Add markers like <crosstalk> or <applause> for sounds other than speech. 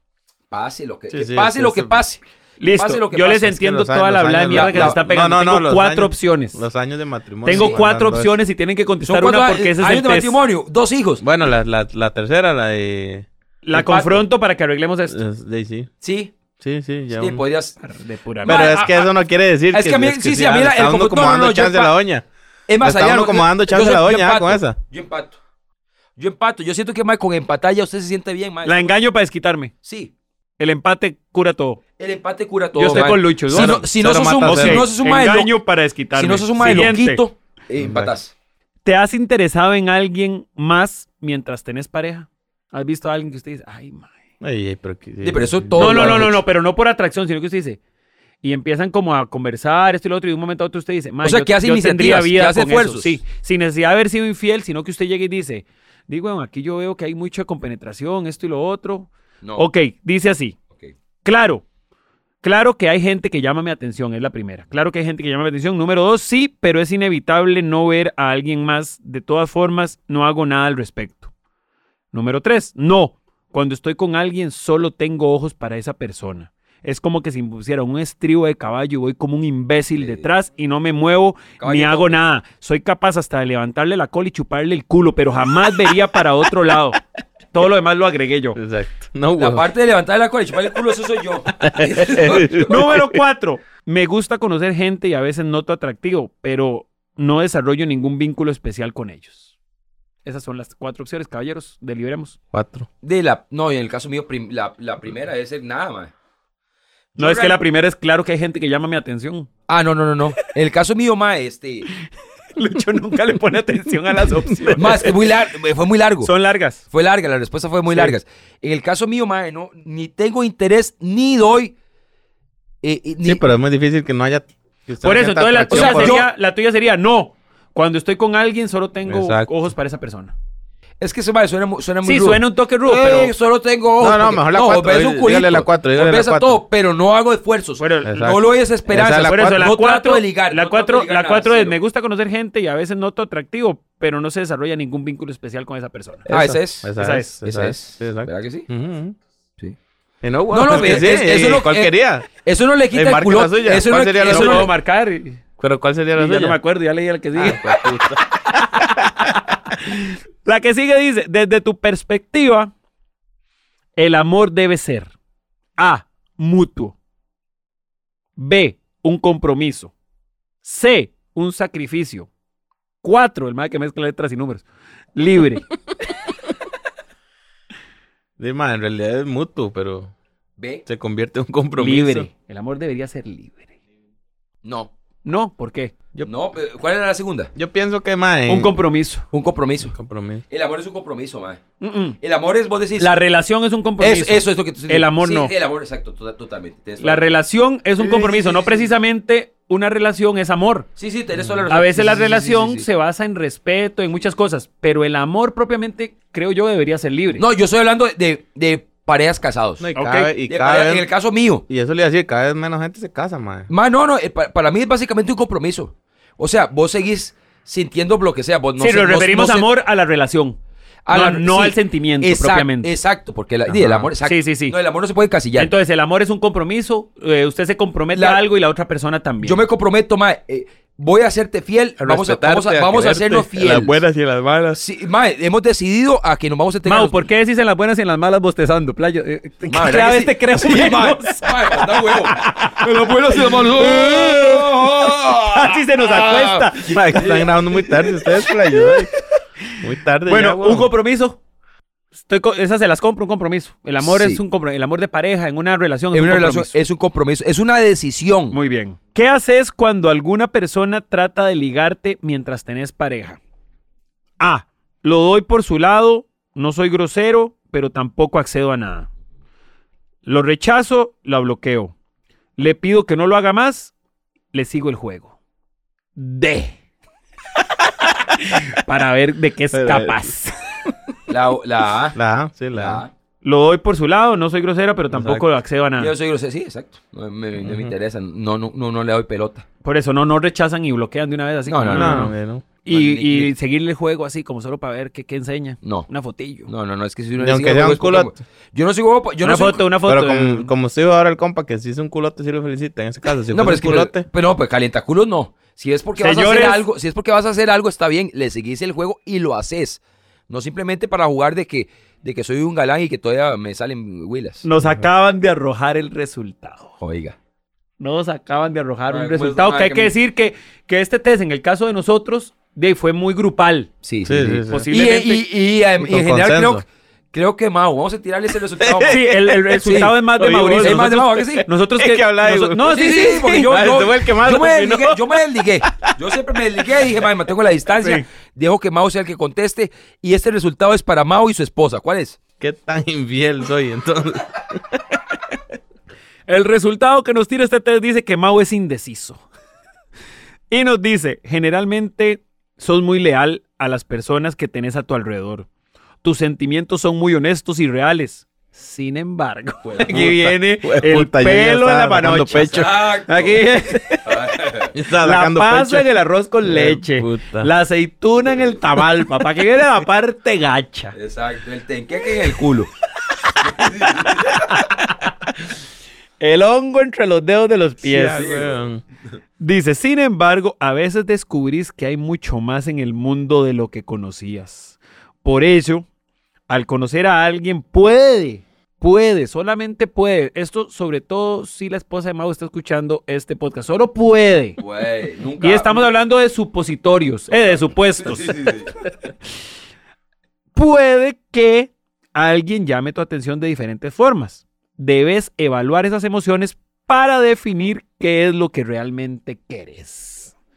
Pase lo que, Sí, que sí, pase sí, lo sí. que pase. Listo. Pase lo que Yo pase. les Es que entiendo los años- toda la los habla de años- mierda que la- se está la- pegando. no, no, Tengo los cuatro años- opciones. Los años de matrimonio. Tengo sí, cuatro hablando de- opciones y tienen que Son contestar cuatro una a- porque ese es años el de test. matrimonio, dos hijos. Bueno, la, la, la tercera, la de. La El pacto. confronto para que arreglemos esto. es de sí. Sí, Sí, sí, ya. sí, pues, un- podrías. De pura Pero Ma, es que ah, eso no quiere decir es que a mí- sí, sí, a mí le la- está el uno compu- como no, no, dando no, yo chance a la pa- doña. Es más, Está uno no- como dando yo- chance yo a la soy- yo doña, ah, empato, con esa. Yo empato. Yo empato. Yo siento que, más con empatalla usted se siente bien, mae. La engaño para desquitarme. Sí. El empate cura todo. El empate cura todo, Yo estoy mae. con Lucho. Si Eduardo. no, si no Cero sos un, mata si cero. no sos un mae lo- engaño para desquitarme. si no sos un mae Siguiente. loquito, eh, empatás. ¿Te has interesado en alguien más mientras tenés pareja? ¿Has visto a alguien que usted dice, ay, mae? Ay, ay, pero, que- Sí, pero eso sí. todo- No, no, lo no, han no, hecho. no, pero no por atracción, sino que usted dice. Y empiezan como a conversar esto y lo otro, y de un momento a otro usted dice, mae, O sea, yo- que hace yo tendría iniciativas, vida que hace con eso". esfuerzos. Sí, sin necesidad de haber sido infiel, sino que usted llega y dice, digo, bueno, aquí yo veo que hay mucha compenetración, esto y lo otro. No. Ok, dice así. Ok. Claro, claro que hay gente que llama mi atención, es la primera. Claro que hay gente que llama mi atención. Número dos, sí, pero es inevitable no ver a alguien más. De todas formas, no hago nada al respecto. Número tres, no. Cuando estoy con alguien, solo tengo ojos para esa persona. Es como que si me pusiera un estribo de caballo y voy como un imbécil Sí. detrás y no me muevo ni Caballito. hago nada. Soy capaz hasta de levantarle la cola y chuparle el culo, pero jamás vería para otro lado. Todo lo demás lo agregué yo. Exacto. No, La huevo. parte de levantar la cola y chupar el culo, eso soy yo. <laughs> <laughs> <laughs> Número cuatro. Me gusta conocer gente y a veces noto atractivo, pero no desarrollo ningún vínculo especial con ellos. Esas son las cuatro opciones, caballeros. Deliberemos. Cuatro. De la, no, y en el caso mío, prim- la, la primera es el nada, mae. No Yo es que la real- primera es claro que hay gente que llama mi atención. Ah, no, no, no, no. En el caso mío, mae, este. <laughs> Lucho nunca le pone atención a las opciones. Mae, es que muy lar- fue muy largo. <laughs> Son largas. Fue larga, la respuesta fue muy Sí. larga. En el caso mío, mae, no, ni tengo interés, ni doy. eh, eh, ni- Sí, pero es muy difícil que no haya. que usted Por no eso, sienta entonces la atracción tuya, por- sería, la tuya sería no. Cuando estoy con alguien, solo tengo Exacto. ojos para esa persona. Es que se mae suena, mu- suena muy Sí, rudo. suena un toque rudo, Eh, pero... solo tengo ojos. No, no, porque- mejor la cuatro, vos ves un dí- culito, dígale la cuatro, vos dígale la ves a cuatro. todo, pero no hago esfuerzos. Bueno, Exacto. no lo es esperanza. Esa es la Por eso, la cuatro. cuatro, la cuatro, la cuatro es, me gusta. gusta conocer gente y a veces noto atractivo, pero no se desarrolla ningún vínculo especial con esa persona. Ah, esa es. Esa Esa es, es. Esa es. Sí, exacto. ¿Verdad que sí? Ujú, ujú. Sí. Y no, No, huevo, no, pues que es- es- sí, eso es lo ¿Cuál que- quita? Eso no le quita el marque culo. Eh, la suya. Eso ¿Cuál no, sería la Yo eso no suya? no- puedo marcar y, ¿Pero cuál sería la y ya no me suya? acuerdo, ya leí el que sigue. Ah, pues, puta. La que sigue dice, desde tu perspectiva, el amor debe ser A, mutuo. B, un compromiso. C, un sacrificio. Cuatro, el más que mezcla letras y números. Libre. Sí, ma, en realidad es mutuo, pero Ve, se convierte en un compromiso. libre. El amor debería ser libre. No. No, ¿por qué? Yo- No, eh, ¿cuál era la segunda? Yo pienso que, ma, en- Un compromiso. Un compromiso. compromiso. El amor es un compromiso, mae. Mm-mm. El amor es, vos decís. La relación es un compromiso. es, eso es lo que tú El amor Sí, no. El amor, exacto, to- totalmente. Tienes toda La relación es un Sí, compromiso, sí, no sí, precisamente una relación es amor. Sí, sí, tenés toda la razón. A veces Sí, la sí, sí, relación sí, sí, sí. se basa en respeto, en muchas cosas, pero el amor propiamente, creo yo, debería ser libre. No, yo estoy hablando de, de parejas casados. No, y Ok. cada vez- y De cada pareja- vez- En el caso mío. Y eso le iba a decir, cada vez menos gente se casa, ma. Mae, no, no, eh, pa- para mí es básicamente un compromiso. O sea, vos seguís sintiendo lo que sea. Vos no sí, sé- nos no- no referimos sé- amor a la relación, a la- no, no sí, al sentimiento exact- propiamente. Exacto, porque la- y el Ajá. amor, exacto. Sí, sí, sí. No, el amor no se puede encasillar. Entonces, el amor es un compromiso, eh, usted se compromete La- a algo y la otra persona también. Yo me comprometo, mae, eh, voy a hacerte fiel, A vamos a, respetarte, vamos a, vamos a quererte, hacernos a Las fieles. buenas y a las malas. Sí, mae, hemos decidido a que nos vamos a tener. Mau, ¿por qué decís en las buenas y en las malas bostezando, playo? Eh, eh, Mae, ¿verdad cada que vez sí? te creo Sí, <laughs> mae. menos. Mae, <laughs> manda huevo. En las buenas y las <laughs> malas. Así se nos Ah. acuesta. Ma, que están grabando muy tarde ustedes, playo. ay. Muy tarde. ya, Bueno, huevo. un compromiso. Estoy co- esas se las compro, un compromiso. El amor Sí. es un compromiso. El amor de pareja en una relación es En un una relación compromiso. es un compromiso, es una decisión. Muy bien. ¿Qué haces cuando alguna persona trata de ligarte mientras tenés pareja? A. Lo doy por su lado, no soy grosero, pero tampoco accedo a nada. Lo rechazo, la bloqueo. Le pido que no lo haga más, le sigo el juego. <laughs> D. Para ver de qué es Pero- eh, capaz. La, la A. <laughs> La A, sí, la La A. Lo doy por su lado, no soy grosera, pero tampoco accedo a A. nada. Yo soy grosero, sí, exacto. No me, no me interesa, no, no, no, no le doy pelota. Por eso no, no rechazan y bloquean de una vez así. No, como- No, no, no. Y, No, y ni- ni- seguirle el juego así, como solo para ver qué, qué enseña. No. Una fotillo. No, no, no, es que si uno Ni le aunque sigue el sea un juego es porque- Yo no soy guapo, yo una no soy... foto, una foto. Pero como, como usted ahora el compa que si hizo un culote, sí lo felicita en ese caso. Si No, pero es que... un culote. Pero no, pues calientaculos no. Si es porque vas a Señores. hacer algo, si es porque vas a hacer algo, está bien, le seguís el juego y lo haces. No simplemente para jugar de que, de que soy un galán y que todavía me salen huilas. Nos acaban de arrojar el resultado. Oiga. Nos acaban de arrojar Ay, un pues, resultado ay, que hay que que me- decir que, que este test, en el caso de nosotros, de, ahí, fue muy grupal. Sí, Sí, sí, sí. Y, Posiblemente. y- y, em, Con y en general creo, consenso. creo que Mau, vamos a tirarle ese resultado. Mau. <laughs> Sí, el, el resultado es más de Oye, vos, Mauricio. es más de Nosotros- Mau, ¿a que sí? Nosotros Es que, que habla de- noso- No, sí, sí, porque yo, Ah, yo- este fue el que más yo lo me combinó. desligué, yo me desligué. Yo siempre me desligué y dije, madre, mantengo la distancia. Dejo que Mao sea el que conteste. Y este resultado es para Mao y su esposa. ¿Cuál es? ¿Qué tan infiel soy entonces? El resultado que nos tira este test dice que Mau es indeciso. <laughs> Y nos dice, generalmente sos muy leal a las personas que tenés a tu alrededor. Tus sentimientos son muy honestos y reales. Sin embargo, <laughs> aquí viene el Puta, yo ya pelo en estaba la sacando panocha. pecho. <laughs> Aquí viene Estaba la sacando pasa pecho. en el arroz con Eh, leche. puta. La aceituna en el tamal, papá. Que viene la parte gacha. Exacto, el tenqueque en el culo. El hongo entre los dedos de los pies. Sí, weón. Dice, sin embargo, a veces descubrís que hay mucho más en el mundo de lo que conocías. Por ello, al conocer a alguien, puede, puede, solamente puede. Esto, sobre todo, si la esposa de Mau está escuchando este podcast, solo puede. Güey, nunca. Y estamos hablando de supositorios, eh, de supuestos. Puede que alguien llame tu atención de diferentes formas. Debes evaluar esas emociones para definir qué es lo que realmente querés.